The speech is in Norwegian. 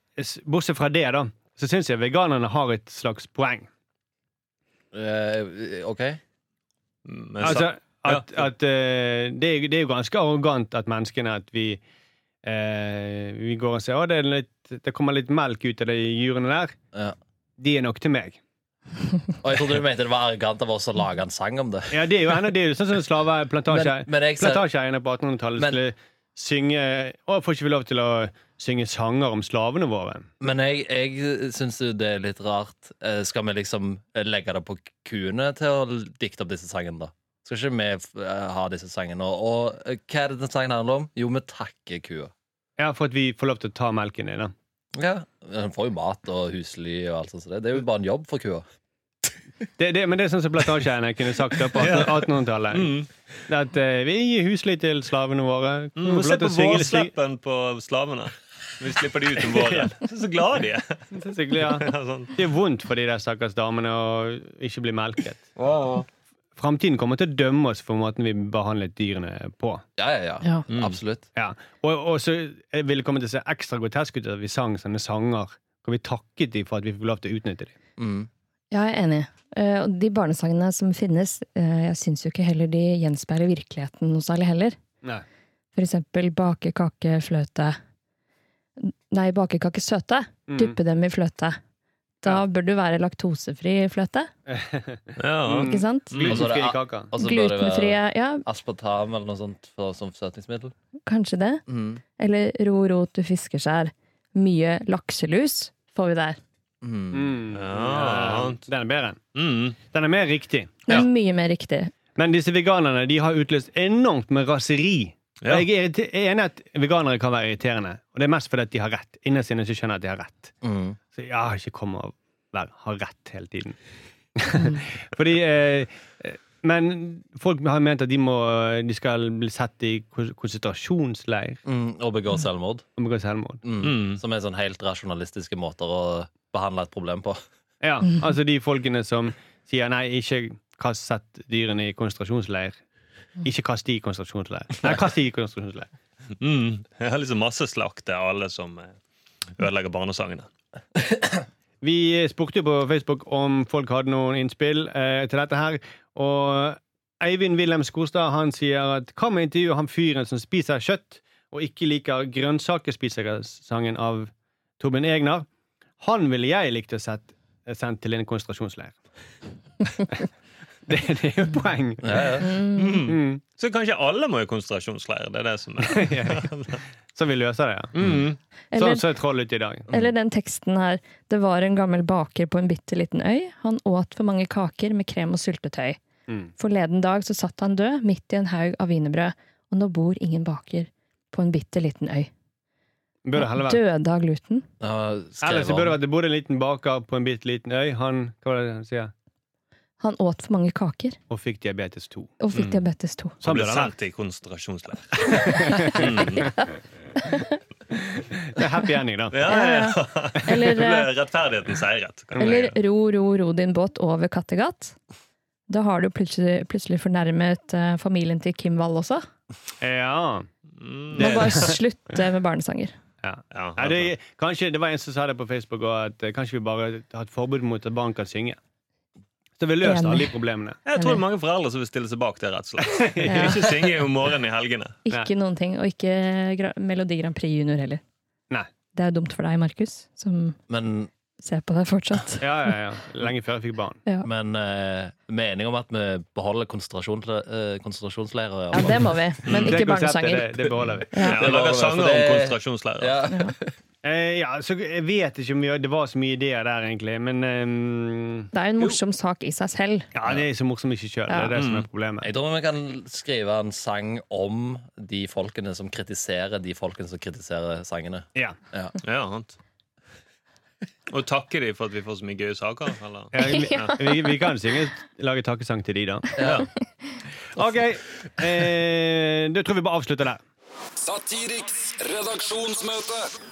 s- bortsett fra det, da, så syns jeg veganerne har et slags poeng. Eh, OK? Men sa- Altså, at, Ja. at, eh, det, er, det er jo ganske arrogant at menneskene at vi eh, Vi går og sier at det, er litt, det kommer litt melk ut av de dyrene der. Ja. De er nok til meg. Og jeg trodde du mente det var arrogant av oss å lage en sang om det. Ja, Det er jo ennå det er jo sånn som slaveplantasje. Men- men jeg ser- Plantasjeeierne på 1800-tallet Men- skulle synge Å, får ikke vi lov til å synge sanger om slavene våre? Men jeg, jeg syns jo det er litt rart. Eh, Skal vi liksom legge det på kuene til å dikte opp disse sangene, da? Skal ikke vi f- eh, ha disse sangene? Og, og eh, hva er det den sangen handler om? Jo, vi takker kua. Ja, for at vi får lov til å ta melken din. da. Ja, Hun får jo mat og husly og alt sånt. som det. Det er jo bare en jobb for kua. Det, det, men det er sånn som plantasjeeierne kunne sagt da på 1800-tallet. At eh, vi gir husly til slavene våre. Mm, Får se på lov til å synge- synge- vårsleppen på slavene. Vi slipper de ut om våren. Så, så glade de er. Det er så hyggelig, ja. Sånn. Det er vondt for de der stakkars damene å ikke bli melket. Framtiden kommer til å dømme oss for måten vi behandlet dyrene på. Ja, ja, ja. Ja. Absolutt. Ja. Og, og så vil det komme til å se ekstra grotesk ut at vi sang sånne sanger. Hvor vi takket dem for at vi fikk lov til å utnytte dem. Mm. Ja, jeg er enig. Eh, og de barnesangene som finnes, eh, jeg syns jo ikke heller de gjenspeiler virkeligheten noe særlig heller. Nei. For eksempel bake kake fløte. Nei, bake kake søte. Mm. Duppe dem i fløte. Da bør du være laktosefri fløte, Ja. Mm. ikke sant? Og så er det Glutenfrie a- kaker. Og så bør det være Glutenfrie, ja, aspartam eller noe sånt for, som søtningsmiddel. kanskje det. Mm. Eller ro, ro, du fiskeskjær. Mye lakselus får vi der. Mm. Mm. Ja. Den er bedre. Mm. Den er mer riktig. Det er mye mer riktig. Men disse veganerne de har utløst enormt med raseri. Ja. Og Jeg er irrite- jeg er enig i at veganere kan være irriterende, og det er mest fordi at de har rett. Innerst inne så skjønner jeg at de har rett. Mm. Så jeg har ikke kommet av vær, har rett hele tiden. Fordi eh, eh, Men folk har ment at de, må, de skal bli sett i kon- konsentrasjonsleir Mm. Og begår selvmord. og begå selvmord. Mm. Mm. Som er sånn helt rasjonalistiske måter å behandle et problem på. Ja, altså de folkene som sier nei, ikke kast sett dyrene i konsentrasjonsleir. Ikke kast de i konsentrasjonsleir. Nei, kast de i konsentrasjonsleir. Mm. Jeg har liksom masseslakt av alle som eh, ødelegger barnesangene. Vi spurte jo på Facebook om folk hadde noen innspill eh, til dette her. Og Eivind Wilhelm Skorstad han sier at hva med intervjuet han fyren som spiser kjøtt, og ikke liker grønnsakerspisersangen av Torbjørn Egner? Han ville jeg likt å sett, eh, sendt til en konsentrasjonsleir. det, det er jo et poeng. Mm. Så kanskje alle må i konsentrasjonsleir. Det er det som Sånn er Så vi løser det, ja. mm. Så, Eller, så er troll ute i dag. eller den teksten her. Det var en gammel baker på en bitte liten øy. Han åt for mange kaker med krem og syltetøy. Mm. Forleden dag så satt han død midt i en haug av wienerbrød. Og nå bor ingen baker på en bitte liten øy. Burde det heller vært. Døde av gluten. Ja, skrev Ellers så han. burde det vært det bodde en liten baker på en bitte liten øy. Han, hva var det han sier? Han åt for mange kaker Og fikk diabetes 2. og fikk diabetes 2. Han Sånn ble blir det. sendt i konsentrasjonsleir. Mm. Det er happy ending, da. Ja, ja, ja. Eller, Det ble eh, rettferdigheten seiret. kan man eller si. ro, ro, ro din båt over Kattegat. Da har du plutselig, plutselig fornærmet eh, familien til Kim Wall også. Ja. Mm. Må bare slutte med barnesanger. ja. Ja, Nei, det, kanskje, det var en som sa det på Facebook også, at eh, kanskje vi bare har et forbud mot at barn kan synge. Så vi løser Enig. alle de problemene. Jeg tror det er mange foreldre som vil stille seg bak det, rett og slett. Ja. Ikke synge om morgenen i helgene. Ikke noen ting. Og ikke Gra Melodi Grand Prix Junior heller. Nei. Det er jo dumt for deg, Markus, som Men, ser på deg fortsatt. Ja, ja, ja. Lenge før jeg fikk barn. men eh, vi er enige om at vi beholder konsentrasjon, eh, konsentrasjonsleirer. Ja, det må vi. Men Det ikke konseptet, barnesanger. Det, det beholder vi. Ja, Det var Lage det, sanger om for det- konsentrasjonsleirer. Ja. Eh, ja, så jeg vet ikke om vi- det var så mye ideer der, egentlig. Men eh, Det er jo en morsom sak i seg selv. ja, det er så morsomt ikke selv. Det er det som Mm. er problemet. Jeg tror vi kan skrive en sang om de folkene som kritiserer de folkene som kritiserer sangene. Ja. Ja. Ja, sant. Og takke dem for at vi får så mye gøye saker. Eller? Ja, vi, vi, vi kan synge, lage takkesang til de, da. Ja. OK. Eh, da tror vi bare avslutter der. Satiriks redaksjonsmøte.